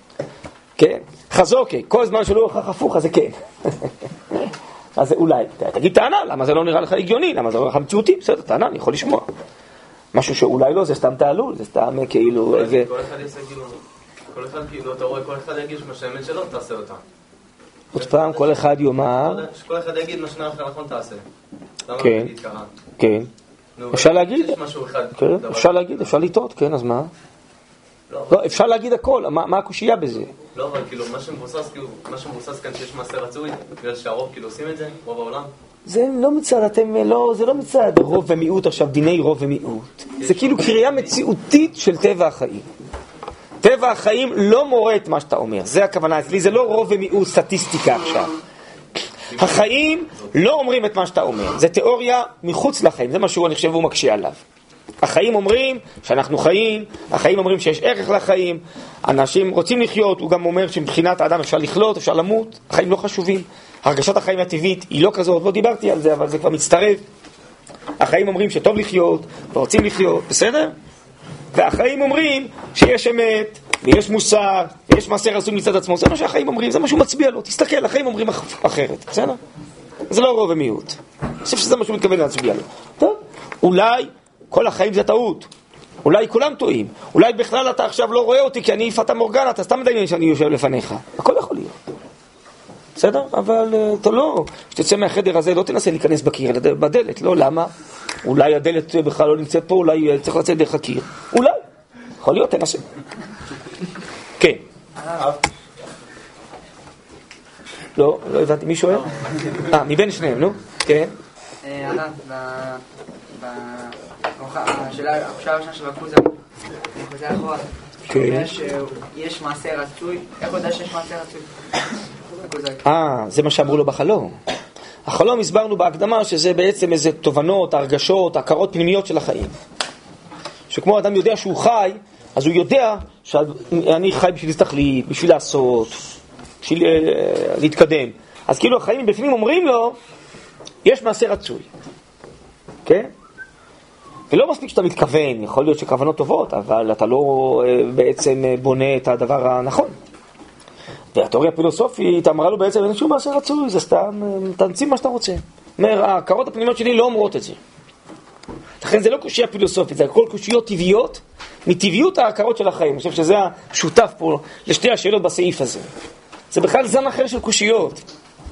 כן? חזוקי, כל זמן שלא הוכח הפוך, אז זה כן. אז זה אולי. תגיד טענה, למה זה לא נראה לך הגיוני? למה זה לא נראה לך מציאותי? בסדר, טענה, אני יכול לשמוע. משהו שאולי לא, זה סתם תעלול, זה סתם אה, כאילו... איזה... כל אחד יעשה כאילו, כל אחד כאילו, אתה רואה, כל אחד יגיד מהשמן שלו, תעשה אותה. עוד פעם, כל אחד יאמר, שכל אחד יגיד מה שנראה לך נכון, תעשה. כן. כן, אפשר להגיד. כן, אפשר להגיד, אפשר לטעות, כן, אז מה? לא, לא, אפשר להגיד הכל, מה מה הקושייה בזה? לא, אבל כאילו, מה שמבוסס, כאילו, מה שמבוסס כאן שיש מעשה רצוי, בגלל שהרוב כאילו עושים את זה, רוב העולם. זה לא מצד, אתם לא, זה לא מצד רוב ומיעוט עכשיו, דיני רוב ומיעוט. זה כאילו קריאה מציאותית של טבע החיים. טבע החיים לא מורה את מה שאתה אומר, זה הכוונה אצלי, זה לא רוב ומיעוט סטטיסטיקה עכשיו. החיים לא אומרים את מה שאתה אומר, זה תיאוריה מחוץ לחיים, זה מה שהוא, אני חושב, הוא מקשה עליו. החיים אומרים שאנחנו חיים, החיים אומרים שיש ערך לחיים, אנשים רוצים לחיות, הוא גם אומר שמבחינת האדם אפשר לחלות, אפשר למות, החיים לא חשובים. הרגשת החיים הטבעית היא לא כזאת, לא דיברתי על זה, אבל זה כבר מצטרף. החיים אומרים שטוב לחיות, ורוצים לחיות, בסדר? והחיים אומרים שיש אמת, ויש מוסר, ויש מעשה רצוי מצד עצמו, זה מה שהחיים אומרים, זה מה שהוא מצביע לו, תסתכל, החיים אומרים אח- אחרת, בסדר? זה לא רוב ומיעוט. אני חושב שזה מה שהוא מתכוון להצביע לו. טוב, אולי כל החיים זה טעות. אולי כולם טועים. אולי בכלל אתה עכשיו לא רואה אותי כי אני פטה מורגנה, אתה סתם מדמיין שאני יושב לפניך. הכל יכול להיות. בסדר? אבל אה, אתה לא, כשתצא מהחדר הזה לא תנסה להיכנס בקיר, אלא בדלת. לא, למה? אולי הדלת בכלל לא נמצאת פה, אולי אה, צריך לצאת דרך הקיר. אולי. יכול להיות, תנסה. כן. לא, לא הבנתי, מי שואל? אה, מבין שניהם, נו. כן. ענת, ב- ב- השאלה השאלה הראשונה של הקוזה, אני חוזר אחורה. כן. שיש מעשה רצוי, איך הוא יודע שיש מעשה רצוי? אה, זה מה שאמרו לו בחלום. החלום הסברנו בהקדמה שזה בעצם איזה תובנות, הרגשות, הכרות פנימיות של החיים. שכמו אדם יודע שהוא חי, אז הוא יודע שאני חי בשביל תכלית, בשביל לעשות, בשביל אה, להתקדם. אז כאילו החיים מבפנים אומרים לו, יש מעשה רצוי. כן? ולא מספיק שאתה מתכוון, יכול להיות שכוונות טובות, אבל אתה לא אה, בעצם אה, בונה את הדבר הנכון. והתיאוריה הפילוסופית אמרה לו בעצם אין שום מעשה רצוי, זה סתם, אה, תמציא מה שאתה רוצה. אומר, ההכרות הפנימיות שלי לא אומרות את זה. לכן זה לא קושייה פילוסופית, זה הכל קושיות טבעיות, מטבעיות ההכרות של החיים. אני חושב שזה השותף פה לשתי השאלות בסעיף הזה. זה בכלל זן אחר של קושיות.